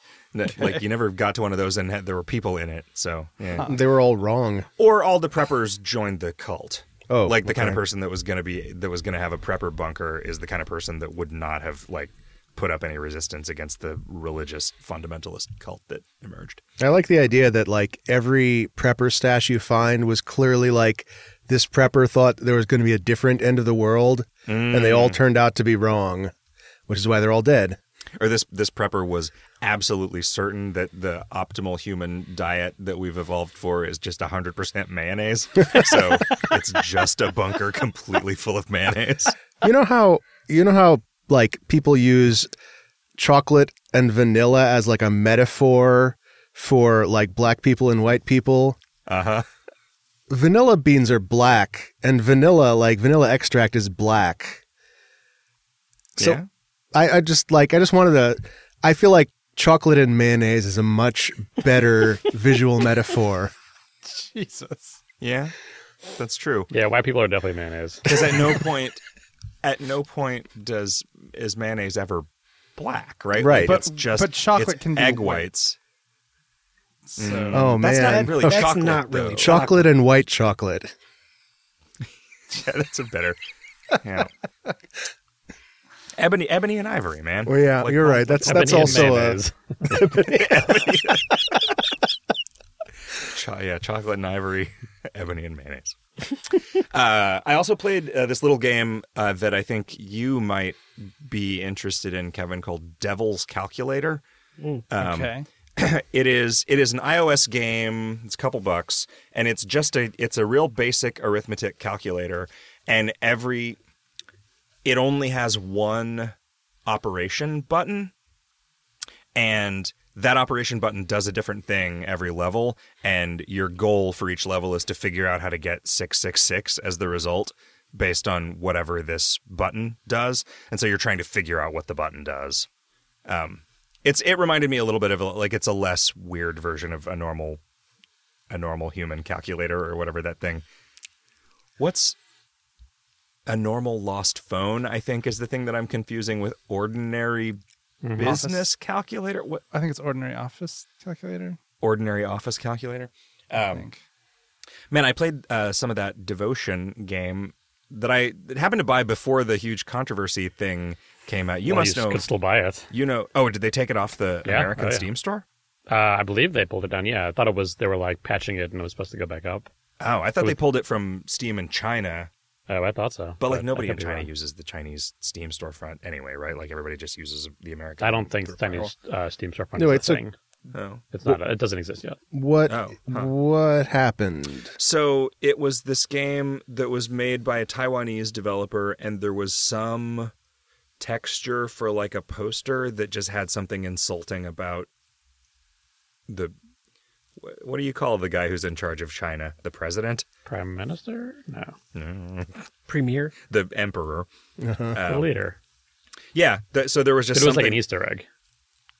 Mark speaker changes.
Speaker 1: that- like you never got to one of those and had, there were people in it so yeah
Speaker 2: They were all wrong.
Speaker 1: or all the preppers joined the cult.
Speaker 2: Oh,
Speaker 1: like the kind of person that was going to be that was going to have a prepper bunker is the kind of person that would not have like put up any resistance against the religious fundamentalist cult that emerged.
Speaker 2: I like the idea that like every prepper stash you find was clearly like this prepper thought there was going to be a different end of the world, and they all turned out to be wrong, which is why they're all dead.
Speaker 1: Or this this prepper was absolutely certain that the optimal human diet that we've evolved for is just 100% mayonnaise. so it's just a bunker completely full of mayonnaise.
Speaker 2: You know how you know how like people use chocolate and vanilla as like a metaphor for like black people and white people.
Speaker 1: Uh-huh.
Speaker 2: Vanilla beans are black, and vanilla like vanilla extract is black. So
Speaker 1: yeah.
Speaker 2: I, I just like I just wanted to. I feel like chocolate and mayonnaise is a much better visual metaphor.
Speaker 3: Jesus.
Speaker 1: Yeah. That's true.
Speaker 4: Yeah, white people are definitely mayonnaise.
Speaker 1: Because at no point, at no point does is mayonnaise ever black, right?
Speaker 2: Right.
Speaker 1: Like, it's
Speaker 3: But-
Speaker 1: just
Speaker 3: but chocolate
Speaker 1: it's
Speaker 3: can be
Speaker 1: egg
Speaker 3: white.
Speaker 1: whites.
Speaker 3: So
Speaker 2: Oh
Speaker 1: That's
Speaker 2: man,
Speaker 1: not really
Speaker 5: That's
Speaker 1: chocolate.
Speaker 5: not really
Speaker 1: though.
Speaker 2: chocolate and white chocolate.
Speaker 1: Yeah, that's a better. Yeah. Ebony, ebony and ivory, man.
Speaker 2: Well, yeah,
Speaker 1: Like,
Speaker 2: you're right. That's that's also a,
Speaker 4: mayonnaise.
Speaker 1: Cho- yeah, chocolate and ivory, ebony and mayonnaise. uh, I also played uh, this little game uh, that I think you might be interested in, Kevin, called Devil's Calculator. Um,
Speaker 3: okay.
Speaker 1: it is it is an iOS game. It's a couple bucks, and it's just a it's a real basic arithmetic calculator, and every it only has one operation button, and that operation button does a different thing every level, and your goal for each level is to figure out how to get six six six as the result based on whatever this button does, and so you're trying to figure out what the button does. Um, it's it reminded me a little bit of a, like it's a less weird version of a normal a normal human calculator or whatever that thing. What's a normal lost phone? I think is the thing that I'm confusing with ordinary business calculator. What
Speaker 3: I think it's ordinary office calculator.
Speaker 1: ordinary office calculator?
Speaker 3: I
Speaker 1: Um,
Speaker 3: think.
Speaker 1: man, I played uh, some of that devotion game that I that happened to buy before the huge controversy thing came out. You
Speaker 4: Well,
Speaker 1: must
Speaker 4: you
Speaker 1: know.
Speaker 4: could still buy it.
Speaker 1: You know. Oh, did they take it off the
Speaker 4: Yeah,
Speaker 1: American
Speaker 4: oh, yeah.
Speaker 1: Steam store?
Speaker 4: Uh, I believe they pulled it down. Yeah, I thought it was they were like patching it and it was supposed to go back up.
Speaker 1: Oh, I thought
Speaker 4: was-
Speaker 1: they pulled it from Steam in China,
Speaker 4: Oh, I thought so.
Speaker 1: but like nobody in China uses the Chinese Steam storefront anyway, right? Like everybody just uses the American.
Speaker 4: I don't think the. Chinese uh, Steam storefront
Speaker 2: No,
Speaker 4: is
Speaker 2: it's
Speaker 4: a
Speaker 2: a-
Speaker 4: thing.
Speaker 1: Oh.
Speaker 4: It's not. it doesn't exist yet.
Speaker 2: What
Speaker 1: Oh, huh.
Speaker 2: what happened?
Speaker 1: So it was this game that was made by a Taiwanese developer, and there was some texture for like a poster that just had something insulting about the. What do you call the guy who's in charge of China? The president?
Speaker 4: Prime Minister? No,
Speaker 5: premier,
Speaker 1: The emperor?
Speaker 4: the
Speaker 1: Um,
Speaker 4: leader.
Speaker 1: yeah. th- so there was just
Speaker 4: It was like
Speaker 1: something-
Speaker 4: an Easter egg.